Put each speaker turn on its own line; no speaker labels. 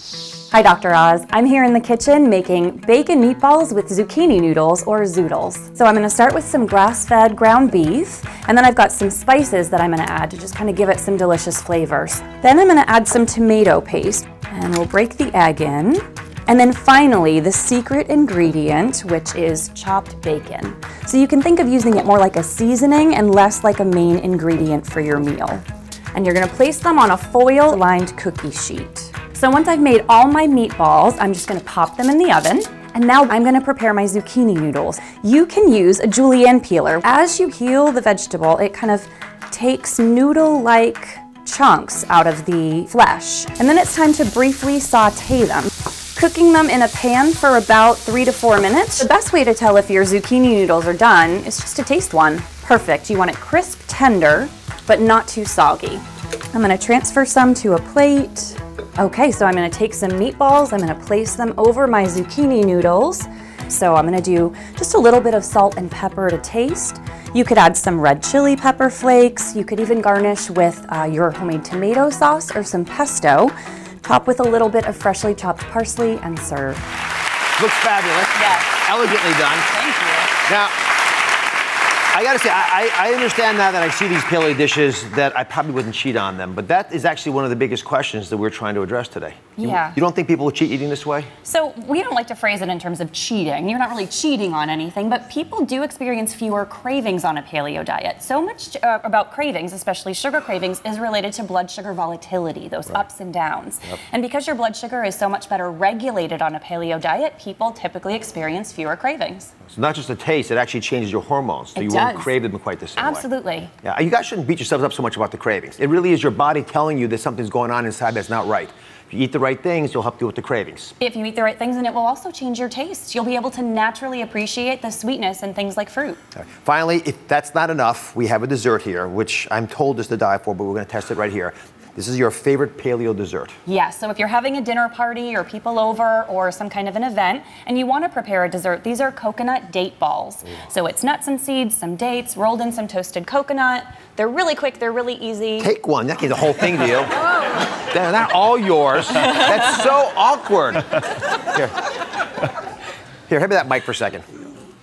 Hi, Dr. Oz. I'm here in the kitchen making bacon meatballs with zucchini noodles or zoodles. So I'm gonna start with some grass-fed ground beef, and then I've got some spices that I'm gonna add to just kind of give it some delicious flavors. Then I'm gonna add some tomato paste, and we'll break the egg in. And then finally, the secret ingredient, which is chopped bacon. So you can think of using it more like a seasoning and less like a main ingredient for your meal. And you're gonna place them on a foil lined cookie sheet. So once I've made all my meatballs, I'm just gonna pop them in the oven. And now I'm gonna prepare my zucchini noodles. You can use a julienne peeler. As you peel the vegetable, it kind of takes noodle-like chunks out of the flesh. And then it's time to briefly saute them. Cooking them in a pan for about three to four minutes. The best way to tell if your zucchini noodles are done is just to taste one. Perfect, you want it crisp, tender, but not too soggy. I'm gonna transfer some to a plate. Okay, so I'm gonna take some meatballs, I'm gonna place them over my zucchini noodles. So I'm gonna do just a little bit of salt and pepper to taste. You could add some red chili pepper flakes. You could even garnish with uh, your homemade tomato sauce or some pesto. Top with a little bit of freshly chopped parsley and serve.
Looks fabulous.
Yes.
Elegantly done.
Thank you.
Now, I gotta say, I, I understand now that I see these paleo dishes that I probably wouldn't cheat on them, but that is actually one of the biggest questions that we're trying to address today. You-
Yeah.
You don't think people will cheat eating this way?
So we don't like to phrase it in terms of cheating. You're not really cheating on anything, but people do experience fewer cravings on a paleo diet. So much uh, about cravings, especially sugar cravings, is related to blood sugar volatility, those ups and downs. And because your blood sugar is so much better regulated on a paleo diet, people typically experience fewer cravings.
It's not just the taste, it actually changes your hormones, so
It
you won't crave them quite the same way.
Absolutely.
Yeah, you guys shouldn't beat yourselves up so much about the cravings. It really is your body telling you that something's going on inside that's not right. If you eat the right things, you'll help deal with the cravings.
If you eat the right things, and it will also change your taste. You'll be able to naturally appreciate the sweetness in things like fruit.
Finally, if that's not enough, we have a dessert here, which I'm told is to die for, but we're gonna test it right here. This is your favorite paleo dessert.
Yes, so if you're having a dinner party or people over or some kind of an event and you want to prepare a dessert, these are coconut date balls. So it's nuts and seeds, some dates, rolled in some toasted coconut. They're really quick, they're really easy.
Take one, that gives the whole thing to you. They're not all yours. That's so awkward. Here. Here, hand me that mic for a second.